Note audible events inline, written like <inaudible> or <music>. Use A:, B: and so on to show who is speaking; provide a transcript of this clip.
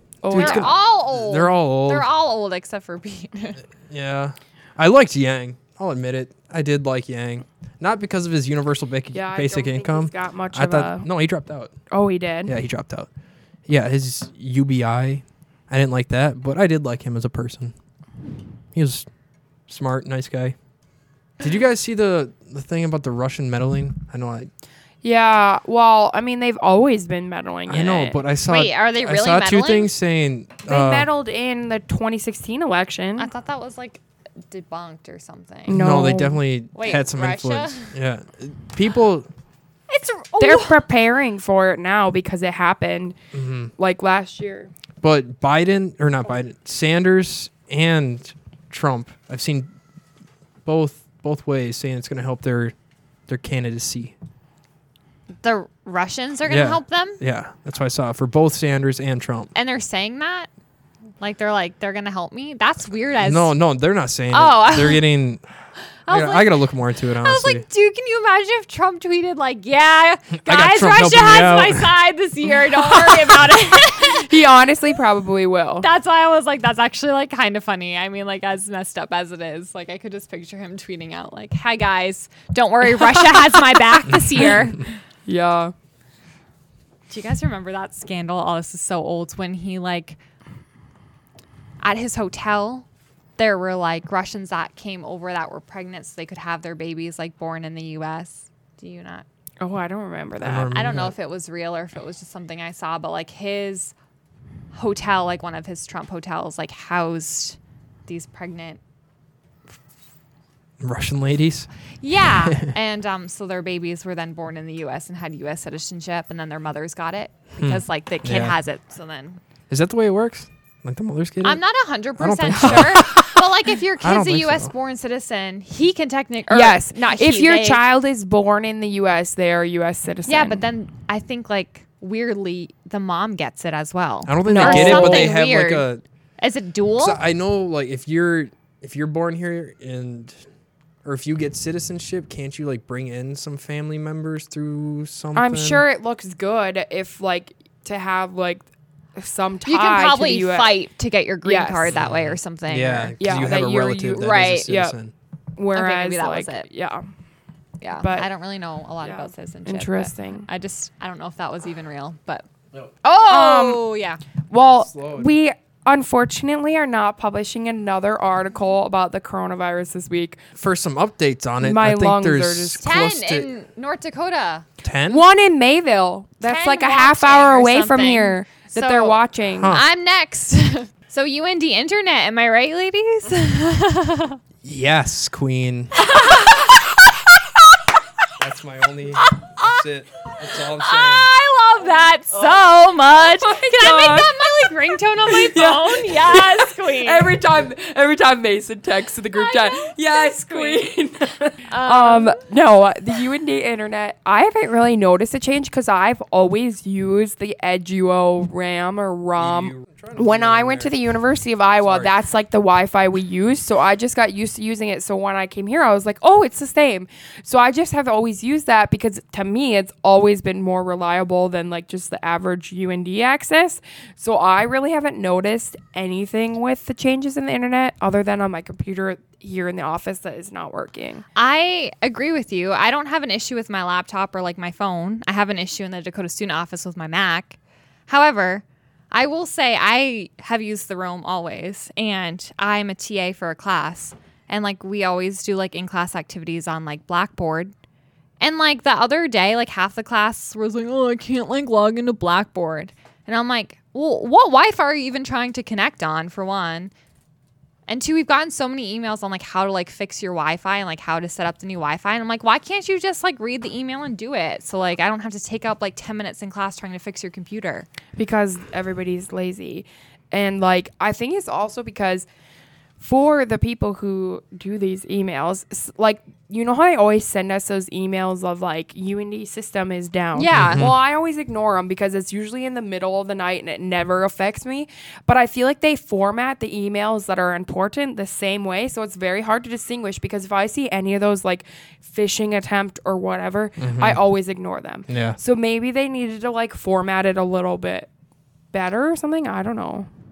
A: Oh
B: Dude,
C: They're
B: it's
A: yeah.
B: gonna-
C: all old.
B: They're all old.
C: They're all old except for Pete.
B: yeah, I liked Yang. I'll admit it. I did like Yang, not because of his universal ba-
A: Yeah, I
B: basic
A: don't think
B: income.
A: he's got much
B: I
A: of
B: thought
A: a.
B: no, he dropped out.
A: Oh, he did.
B: Yeah, he dropped out. Yeah, his UBI, I didn't like that, but I did like him as a person. He was smart, nice guy. Did you guys see the the thing about the Russian meddling? I know I
A: Yeah, well, I mean, they've always been meddling.
B: I
A: in
B: know,
A: it.
B: but I saw
C: Wait, are they
B: I
C: really
B: saw two
C: meddling?
B: things saying
A: they
B: uh,
A: meddled in the 2016 election.
C: I thought that was like debunked or something.
A: No.
B: No, they definitely
C: Wait,
B: had some
C: Russia?
B: influence. Yeah. People
C: It's oh, <laughs>
A: They're preparing for it now because it happened
B: Mm-hmm.
A: like last year.
B: But Biden, or not Biden, Sanders and Trump, I've seen both both ways saying it's going to help their their candidacy.
C: the Russians are going to
B: Yeah.
C: help them,
B: Yeah, that's what I saw for both Sanders and Trump.
C: and they're saying that, like they're like they're going to help me. That's weird. As
B: No, no, they're not saying.
C: Oh. <laughs>
B: it. they're getting. I,
C: was
B: gotta,
C: like-
B: I gotta look more into it.
C: I was
B: Honestly,
C: like, dude, can you imagine if Trump tweeted like, "Yeah, guys,
B: Trump
C: Russia
B: helping me
C: has
B: out."
C: my side this year.
B: <laughs>
C: Don't worry about it."
A: He honestly probably will.
C: that's why I was like, "That's actually like kind of funny." I mean, like as messed up as it is, like I could just picture him tweeting out like, "Hi guys, don't worry, <laughs> Russia has my back this <laughs> year."
A: yeah.
C: Do you guys remember that scandal? Oh, this is so old. When he like at his hotel, there were like Russians that came over that were pregnant, so they could have their babies like born in the U.S. Do you not?
A: Oh, I don't remember that.
B: remember-
C: I don't know
B: Yeah.
C: if it was real or if it was just something I saw, but like his hotel, like one of his Trump hotels, like housed these pregnant.
B: Russian ladies.
C: Yeah. and um, so their babies were then born in the US and had US citizenship, and then their mothers got it because like the kid
B: Yeah.
C: has it. So then
B: Is that the way it works? Like the mothers get it.
C: I'm not 100%
B: think
C: sure. but like if your
B: I don't
C: kid's a
B: think
C: US
B: so.
C: born citizen, he can technically.
A: yes.
C: Not
A: if
C: he,
A: your
C: they-
A: child is born in the U.S., they are a U.S. citizen.
C: Yeah, but then I think like weirdly, the mom gets it as well.
B: I don't think
A: No.
B: they get it, but they
C: Something
B: have like
C: weird.
B: a.
C: Is it dual?
B: 'cause I know, like if you're if you're born here and. Or if you get citizenship, can't you like bring in some family members through something?
A: I'm sure it looks good if like to have like some tie
C: you can
A: to
C: probably
A: the US.
C: fight to get your green
A: Yes.
C: card that way or something. or-
B: Yeah, 'cause
A: Yeah,
B: you
A: that
B: have a
A: you're-
B: relative
A: you-
B: that is
C: right,
B: a
A: yep.
B: citizen.
A: Whereas,
C: that
A: like,
C: was it.
A: yeah,
C: Yeah,
A: But-
C: I don't really know a lot
A: yeah.
C: about citizenship. but
A: Interesting.
C: I just I don't know if that was even real, but
B: No.
C: oh yeah,
A: Well,
B: Slow.
A: we unfortunately are not publishing another article about the coronavirus this week.
B: For some updates on it,
A: My
B: I think
A: lungs
B: there's
A: are just-
C: ten
B: close to
C: in North Dakota.
B: 10?
A: One in Mayville. That's
C: Ten
A: like a half
C: watching
A: hour
C: or
A: away from
C: something.
A: here that
C: So-
A: they're watching.
B: Huh.
C: I'm next. <laughs> so UND Internet, am I right,
B: <laughs>
C: ladies?
A: <laughs>
B: Yes, queen. that's my only. That's it. That's all I'm
C: <laughs> I love that so
B: Oh.
C: much. Can I
A: God.
C: make that my like ringtone on
B: <laughs>
C: my phone? Yes, queen.
A: <laughs> Every time, every time Mason texts the group
C: I
A: chat,
C: know.
A: yes, queen. <laughs> um, no, the UND internet. I haven't really noticed a change because I've always used the Eduo RAM or ROM.
B: You- I'm trying to
A: Um, when
B: figure
A: I
B: out
A: went to
B: where-
A: the University of Iowa,
B: Sorry.
A: that's like the Wi-Fi we use. So I just got used to using it. So when I came here, I was like, oh, it's the same. So I just have always used that because to me, it's always been more reliable than like just the average UND access. So I really haven't noticed anything with the changes in the internet other than on my computer here in the office that is not working.
C: I agree with you. I don't have an issue with my laptop or like my phone. I have an issue in the Dakota student office with my Mac. However, I will say I have used the roam always, and I'm a TA for a class, and like we always do like in class activities on like Blackboard. And like the other day, like half the class was like, "Oh, I can't like log into Blackboard," and I'm like, "Well, what Wi-Fi are you even trying to connect on for one?" And two, we've gotten so many emails on like how to like fix your Wi-Fi and like how to set up the new Wi-Fi. And I'm like, why can't you just like read the email and do it? So like I don't have to take up like ten minutes in class trying to fix your computer.
A: because everybody's lazy. And like I think it's also because for the people who do these emails, s- like you know how they always send us those emails of like UND system is down.
C: Yeah. Mhm.
A: Well, I always ignore them because it's usually in the middle of the night and it never affects me. But I feel like they format the emails that are important the same way, so it's very hard to distinguish because if I see any of those like phishing attempt or whatever, I always ignore them.
B: Yeah.
A: So maybe they needed to like format it a little bit better or something. I don't know.